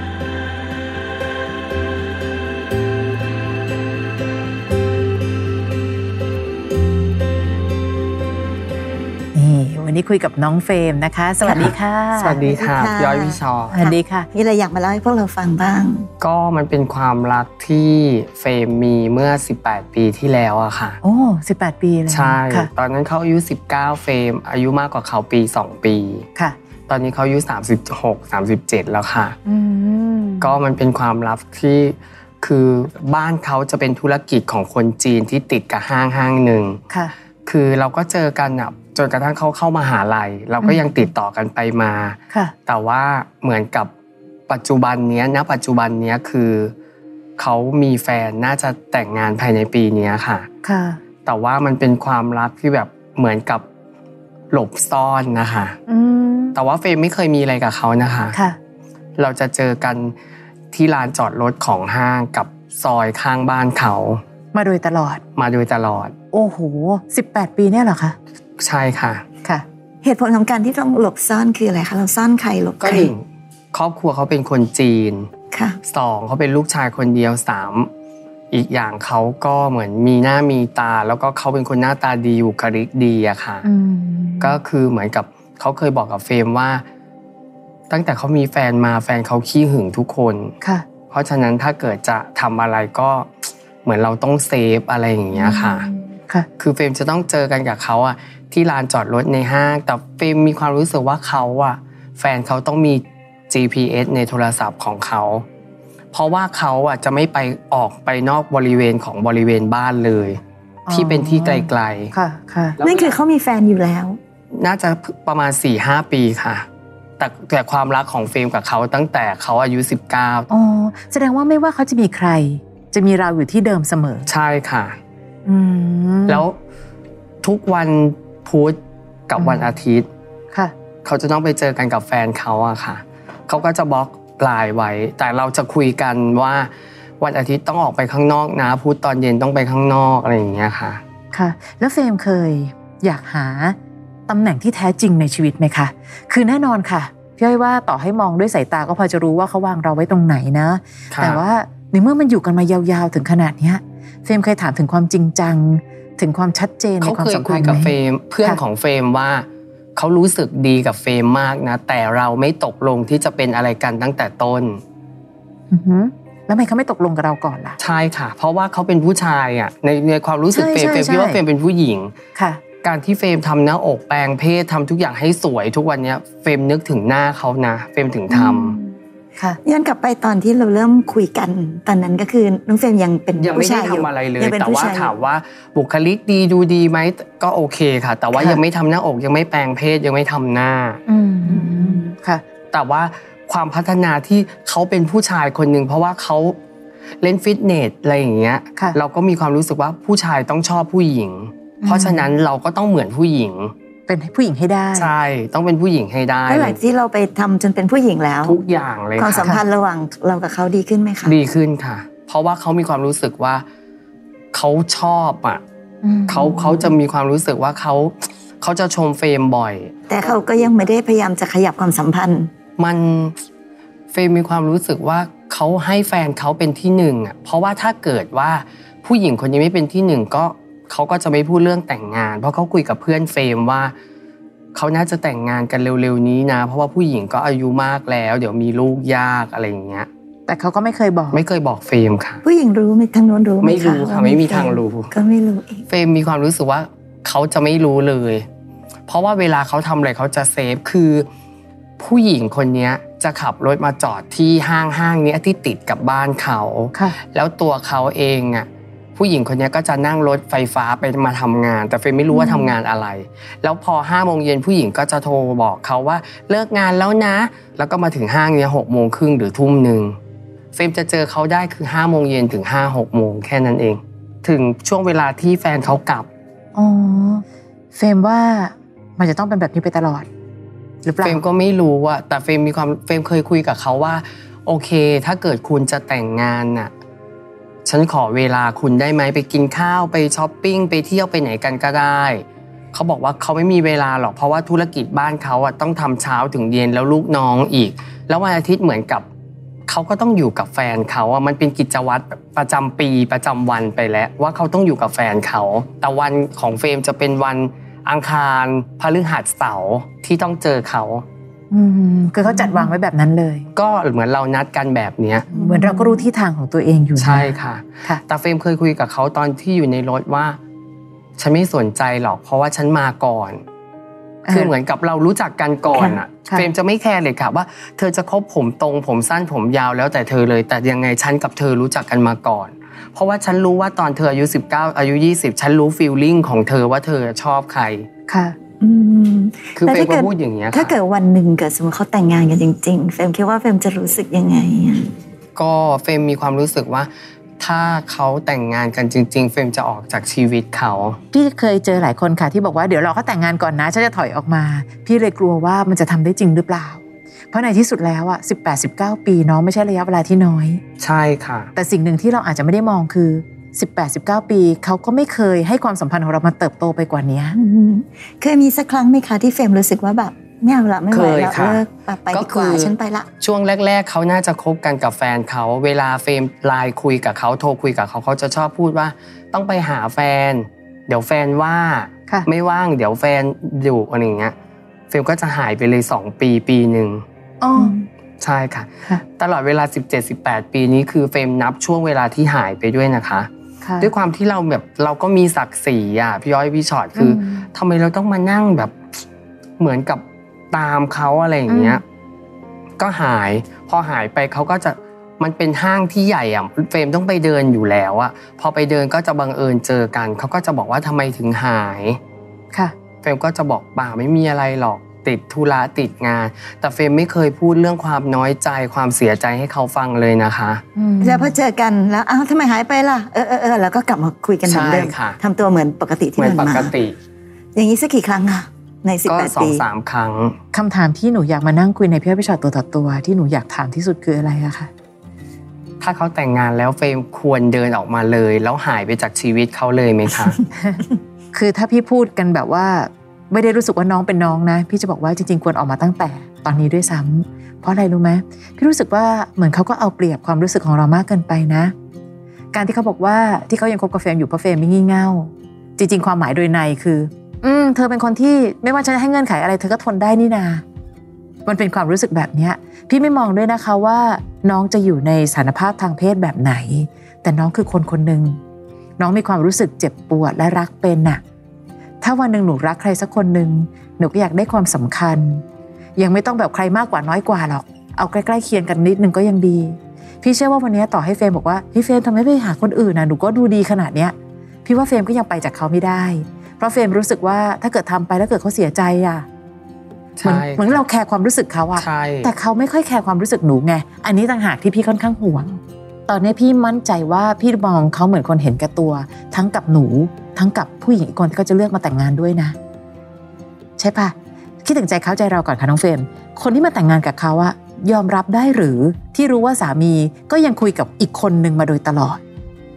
นี่วันนี้คุยกับน้องเฟรมนะคะ สวัสดีค่ะ สวัสดีค่ะ สวัสดีค่ะ ย้อยวิชอ สวัสดีค่ะ มีอะไรอยากมาเล่าให้พวกเราฟังบ้าง ก็มันเป็นความรักที่เฟรมมีเมื่อ 18 ปีที่แล้วอะค่ะ โอ้18 ปีเลย ใช่ ค่ะ ตอนนั้นเขาอายุ 19 เฟรม อายุมากกว่าเขาปี 2 ปี ค่ะ ตอนนี้เขาอายุ 36 37 แล้วค่ะ อืม ก็มันเป็นความลับที่คือบ้านเขาจะเป็นธุรกิจของคนจีนที่ติดกับห้างห้างหนึ่ง ค่ะ คือเราก็เจอกันอะจนกระทั่งเขาเข้ามาหาลัย เราก็ยังติดต่อกันไปมา ค่ะ แต่ว่าเหมือนกับปัจจุบันเนี้ยณปัจจุบันเนี้ยคือเขามีแฟนน่าจะแต่งงานภายในปีเนี้ยค่ะ ค่ะ แต่ว่ามันเป็นความรักที่แบบเหมือนกับหลบซ่อนนะคะ อืม แต่ว่าเฟรมไม่เคยมีอะไรกับเขานะคะ ค่ะ เราจะเจอกันที่ลานจอดรถของห้างกับซอยข้างบ้านเขา มาโดยตลอด มาโดยตลอด โอ้โห 18 ปีเนี่ยเหรอคะ ใช่ค่ะ ค่ะ เหตุผลของการที่ต้องหลบซ่อนคืออะไรคะ เราซ่อนใครหลบ ก็ ใคร หนึ่งครอบครัวเขาเป็นคนจีน ค่ะ สองเขาเป็นลูกชายคนเดียวสามอีกอย่างเขาก็เหมือนมีหน้ามีตา แล้วก็เขาเป็นคนหน้าตาดีบุคลิกดีอะค่ะ อืม ก็คือเหมือนกับเขาเคยบอกกับเฟรมว่า ตั้งแต่เขามีแฟนมาแฟนเขาขี้หึงทุกคน ค่ะ เพราะฉะนั้นถ้าเกิดจะทำอะไรก็เหมือนเราต้องเซฟอะไรอย่างเงี้ยค่ะ ค่ะ คือเฟรมจะต้องเจอกันกับเขาอะที่ลานจอดรถในห้าง แต่เฟรมมีความรู้สึกว่าเขาอะแฟนเขาต้องมี GPS ในโทรศัพท์ของเขา เพราะว่าเขาอะจะไม่ไปออกไปนอกบริเวณของบริเวณบ้านเลย อ๋อ ที่เป็นที่ไกล ค่ะ ค่ะ นั่นคือเขามีแฟนอยู่แล้ว ๆ น่าจะประมาณ 4-5 ปีค่ะ แต่แต่ความรักของเฟรมกับเขาตั้งแต่เขาอายุ อ๋อ แสดงว่าไม่ว่าเขาจะมีใคร จะมีเราอยู่ที่เดิมเสมอ 19 ใช่ค่ะ อืม แล้วทุกวันพุธกับ อืม วันอาทิตย์ ค่ะ เขาจะต้องไปเจอกันกับแฟนเขาอะค่ะ เขาก็จะบล็อกไลน์ไว้ แต่เราจะคุยกันว่า วันอาทิตย์ต้องออกไปข้างนอกนะพุธตอนเย็นต้องไปข้างนอกอะไรอย่างเงี้ยค่ะ ค่ะ แล้วเฟรมเคยอยากหาตำแหน่งที่แท้จริงในชีวิตไหมคะ คือแน่นอนค่ะ พี่อ้อยว่าต่อให้มองด้วยสายตาก็พอจะรู้ว่าเขาวางเราไว้ตรงไหนนะ ค่ะ แต่ว่าในเมื่อมันอยู่กันมายาวๆถึงขนาดเนี้ย เฟรมเคยถามถึงความจริงจัง ถึงความชัดเจนใน เขา ความ เคย สัม คุ พัน ย ธ์ กับ ไห เฟ ม รมเพื่อนของเฟรมว่า เขารู้สึกดีกับเฟรมมากนะ แต่เราไม่ตกลงที่จะเป็นอะไรกันตั้งแต่ต้น อือหือแล้วทำไมเขาไม่ตกลงกับเราก่อนล่ะ ใช่ค่ะ เพราะว่าเขาเป็นผู้ชายอะในในความรู้สึก ใช่ เฟรม ใช่ เฟรม ใช่ คิดว่าเฟรมเป็นผู้หญิง ค่ะ การที่เฟรมทำหน้าอกแปลงเพศทำทุกอย่างให้สวย ทุกวันเนี้ยเฟรมนึกถึงหน้าเขานะ เฟรมถึงทำ ค่ะ ย้อนกลับไปตอนที่เราเริ่มคุยกัน ตอนนั้นก็คือน้องเฟรมยังเป็น ยัง ผู้ ไม่ได้ ชายอยู่ ทำอะไรเลย ยังเป็น แต่ ผู้ ว่า ชาย ถามว่าบุคลิกดีดูดีไหมก็โอเคค่ะ แต่ว่า ค่ะ ยังไม่ทำหน้าอกยังไม่แปลงเพศยังไม่ทำหน้า อืมค่ะ แต่ว่าความพัฒนาที่เขาเป็นผู้ชายคนหนึ่งเพราะว่าเขาเล่นฟิตเนสอะไรอย่างเงี้ย ค่ะ เราก็มีความรู้สึกว่าผู้ชายต้องชอบผู้หญิง เพราะฉะนั้นเราก็ต้องเหมือนผู้หญิง เป็นผู้หญิงให้ได้ ใช่ต้องเป็นผู้หญิงให้ได้ แล้วหลังที่เราไปทำจนเป็นผู้หญิงแล้ว ทุกอย่างเลย ความสัม ค่ะ พันธ์ระหว่างเรากับเขาดีขึ้นไหมคะ ดีขึ้นค่ะ เพราะว่าเขามีความรู้สึกว่าเขาชอบอ่ะ อืม เขาเขาจะมีความรู้สึกว่าเขาเขาจะชมเฟรมบ่อย แต่เขาก็ยังไม่ได้พยายามจะขยับความสัมพันธ์ มันเฟรมมีความรู้สึกว่าเขาให้แฟนเขาเป็นที่หนึ่งอ่ะเพราะว่าถ้าเกิดว่าผู้หญิงคนนี้ไม่เป็นที่หนึ่งก็เขาก็จะไม่พูดเรื่องแต่งงาน เพราะเขาคุยกับเพื่อนเฟรมว่าเขาน่าจะแต่งงานกันเร็วๆนี้นะ เพราะว่าผู้หญิงก็อายุมากแล้ว เดี๋ยวมีลูกยากอะไรอย่างเงี้ย แต่เขาก็ไม่เคยบอก ไม่เคยบอกเฟรมค่ะ ผู้หญิงรู้ไหมทางโน้นรู้ไหมคะ ไม่รู้ค่ะ ว่า ไม่มี แฟน ทางรู้ ก็ไม่รู้เอง เฟรมมีความรู้สึกว่าเขาจะไม่รู้เลย เพราะว่าเวลาเขาทำอะไรเขาจะเซฟคือ ผู้หญิงคนเนี้ยจะขับรถมาจอดที่ห้างห้างเนี้ยที่ติดกับบ้านเขา ค่ะ แล้วตัวเขาเองอ่ะผู้หญิงคนเนี้ยก็จะนั่งรถไฟฟ้าไปมาทำงาน แต่เฟรมไม่รู้ว่าทำงานอะไร แล้วพอห้าโมงเย็นผู้หญิงก็จะโทรบอกเขาว่าเลิกงานแล้วนะ แล้วก็มาถึงห้างเนี้ยหกโมงครึ่งหรือทุ่มหนึ่งเฟรมจะเจอเขาได้คือห้าโมงเย็นถึงห้าหกโมงแค่นั้นเอง ถึงช่วงเวลาที่แฟนเขากลับ อ๋อ เฟรมว่ามันจะต้องเป็นแบบนี้ไปตลอด หรือเป เฟ ล่า รมก็ไม่รู้อะแต่เฟรมมีความเฟรมเคยคุยกับเขาว่า โอเค ถ้าเกิดคุณจะแต่งงานน่ะ ฉันขอเวลาคุณได้ไหมไปกินข้าวไปช้อปปิ้งไปเที่ยวไปไหนกันก็ได้ เขาบอกว่าเขาไม่มีเวลาหรอกเพราะว่าธุรกิจบ้านเขาอะต้องทำเช้าถึงเย็นแล้วลูกน้องอีก แล้ววันอาทิตย์เหมือนกับเขาก็ต้องอยู่กับแฟนเขาอะมันเป็นกิจวัตรแบบประจำปีประจำวันไปแล้วว่าเขาต้องอยู่กับแฟนเขาแต่วันของเฟรมจะเป็นวันอังคารพฤหัสเสาร์ที่ต้องเจอเขา อืมคือเขาจัดวางไว้แบบนั้นเลย ก็เหมือนเรานัดกันแบบเนี้ย เหมือนเราก็รู้ที่ทางของตัวเองอยู่นะ ใช่ค่ะ ค่ะ แต่เฟรมเคยคุยกับเขาตอนที่อยู่ในรถว่า ฉันไม่สนใจหรอกเพราะว่าฉันมาก่อน อ่า คือเหมือนกับเรารู้จักกันก่อนอะ ค่ะ เฟรมจะไม่แคร์เลยค่ะว่า เธอจะคบผมตรงผมสั้นผมยาวแล้วแต่เธอเลย แต่ยังไงฉันกับเธอรู้จักกันมาก่อน เพราะว่าฉันรู้ว่าตอนเธออายุ 19 อายุ 20 ฉันรู้ฟีลลิ่งของเธอว่าเธอชอบใคร ค่ะ อืม คือ แล้ว เฟรม ถ้าเกิ ก็ ด พูดอย่างเงี้ย ถ้า ค่ะ เกิดวันหนึ่งเกิดสมมติเขาแต่งงานกันจริง ๆ เฟรมคิดว่าเฟรมจะรู้สึกยังไงอะ ก็เฟรมมีความรู้สึกว่า ถ้าเขาแต่งงานกันจริง ๆ เฟรมจะออกจากชีวิตเขา พี่เคยเจอหลายคนค่ะที่บอกว่าเดี๋ยวรอเขาแต่งงานก่อนนะฉันจะถอยออกมา พี่เลยกลัวว่ามันจะทำได้จริงหรือเปล่า เพราะในที่สุดแล้วอ่ะ18 19 ปีน้องไม่ใช่ระยะเวลาที่น้อย ใช่ค่ะ แต่สิ่งหนึ่งที่เราอาจจะไม่ได้มองคือ 18 19 ปี เขาก็ไม่เคยให้ความสัมพันธ์ของเรามันเติบโตไปกว่านี้ อืมเคยมีสักครั้งไหมคะที่เฟรมรู้สึกว่าแบบไม่เอาละไม่ไหว เคย ละ ค่ะ เลิกแบบไป ก็ ดี คื กว่า อ ฉันไปละ ช่วงแรก ๆ เขาน่าจะคบกันกับแฟนเขา เวลาเฟรมไลน์คุยกับเขาโทรคุยกับเขาเขาจะชอบพูดว่า ต้องไปหาแฟน เดี๋ยวแฟนว่า ค่ะ ไม่ว่างเดี๋ยวแฟนอยู่อะไรอย่างเงี้ยเฟรมก็จะหายไปเลย 2 ปีปีหนึ่ง อ๋อ ใช่ค่ะ ค่ะ ตลอดเวลา 17-18 ปีนี้คือเฟรมนับช่วงเวลาที่หายไปด้วยนะคะ ค่ะ ด้วยความที่เราแบบเราก็มีศักดิ์ศรีอ่ะพี่ย้อยพี่ชอตคืออทำไมเราต้องมานั่งแบบเหมือนกับตามเขาอะไรอย่างเงี้ยก็หาย พอหายไปเขาก็จะมันเป็นห้างที่ใหญ่อ่ะเฟรมต้องไปเดินอยู่แล้วอ่ะพอไปเดินก็จะบังเอิญเจอกันเขาก็จะบอกว่าทำไมถึงหาย ค่ะ เฟรมก็จะบอกป่าไม่มีอะไรหรอกติดธุระติดงาน แต่เฟรมไม่เคยพูดเรื่องความน้อยใจความเสียใจให้เขาฟังเลยนะคะ แล้วพอเจอกันแล้วอ้าวทำไมหายไปล่ะเออเออเออแล้วก็กลับมาคุยกันเหมือนเดิม ใช่ค่ะ ทำตัวเหมือนปกติที่ เหมือน ผ่าน ป มาก ติ อย่างนี้สักกี่ครั้งอะใน ก็18สอ ปี งสามครั้ง คำถามที่หนูอยากมานั่งคุยในพี่อ้อยพี่ชอตตัวต่อตัวที่หนูอยากถามที่สุดคืออะไรอะคะ ถ้าเขาแต่งงานแล้วเฟรมควรเดินออกมาเลย แล้วหายไปจากชีวิตเขาเลยไหมคะ คือถ้าพี่พูดกันแบบว่า ไม่ได้รู้สึกว่าน้องเป็นน้องนะ พี่จะบอกว่าจริงๆควรออกมาตั้งแต่ตอนนี้ด้วยซ้ำเพราะอะไรรู้ไหมพี่รู้สึกว่าเหมือนเขาก็เอาเปรียบความรู้สึกของเรามากเกินไปนะ การที่เขาบอกว่าที่เขายังคบกับเฟรมอยู่เพราะเฟรมไม่งี่เง่า จริง ๆ ความหมายโดยในคือ อืมเธอเป็นคนที่ไม่ว่าฉันจะให้เงื่อนไขอะไร เธอก็ทนได้นี่นา มันเป็นความรู้สึกแบบเนี้ย พี่ไม่มองด้วยนะคะว่า น้องจะอยู่ในสถานภาพทางเพศแบบไหน แต่น้องคือคนคนหนึ่งน้องมีความรู้สึกเจ็บปวดและรักเป็นน่ะ ถ้าวันหนึ่งหนูรักใครสักคนหนึ่งหนูก็อยากได้ความสำคัญ ยังไม่ต้องแบบใครมากกว่าน้อยกว่าหรอก เอาใกล้ๆเคียงกันนิดนึงก็ยังดี พี่เชื่อว่าวันนี้ต่อให้เฟรมบอกว่าพี่เฟรมทำไมไม่ไปหาคนอื่นนะหนูก็ดูดีขนาดเนี้ย พี่ว่าเฟรมก็ยังไปจากเขาไม่ได้ เพราะเฟรมรู้สึกว่าถ้าเกิดทำไปแล้วเกิดเขาเสียใจอ่ะเหมือน ใช่ เหมือนเราแคร์ความรู้สึกเขาอ่ะ ใช่ แต่เขาไม่ค่อยแคร์ความรู้สึกหนูไง อันนี้ต่างหากที่พี่ค่อนข้างห่วง ตอนนี้พี่มั่นใจว่าพี่มองเขาเหมือนคนเห็นแก่ตัว ทั้งกับหนู ทั้งกับผู้หญิงอีกคนที่เขาจะเลือกมาแต่งงานด้วยนะ ใช่ปะคิดถึงใจเขาใจเราก่อนค่ะน้องเฟรมคนที่มาแต่งงานกับเขาอะยอมรับได้หรือที่รู้ว่าสามีก็ยังคุยกับอีกคนนึงมาโดยตลอด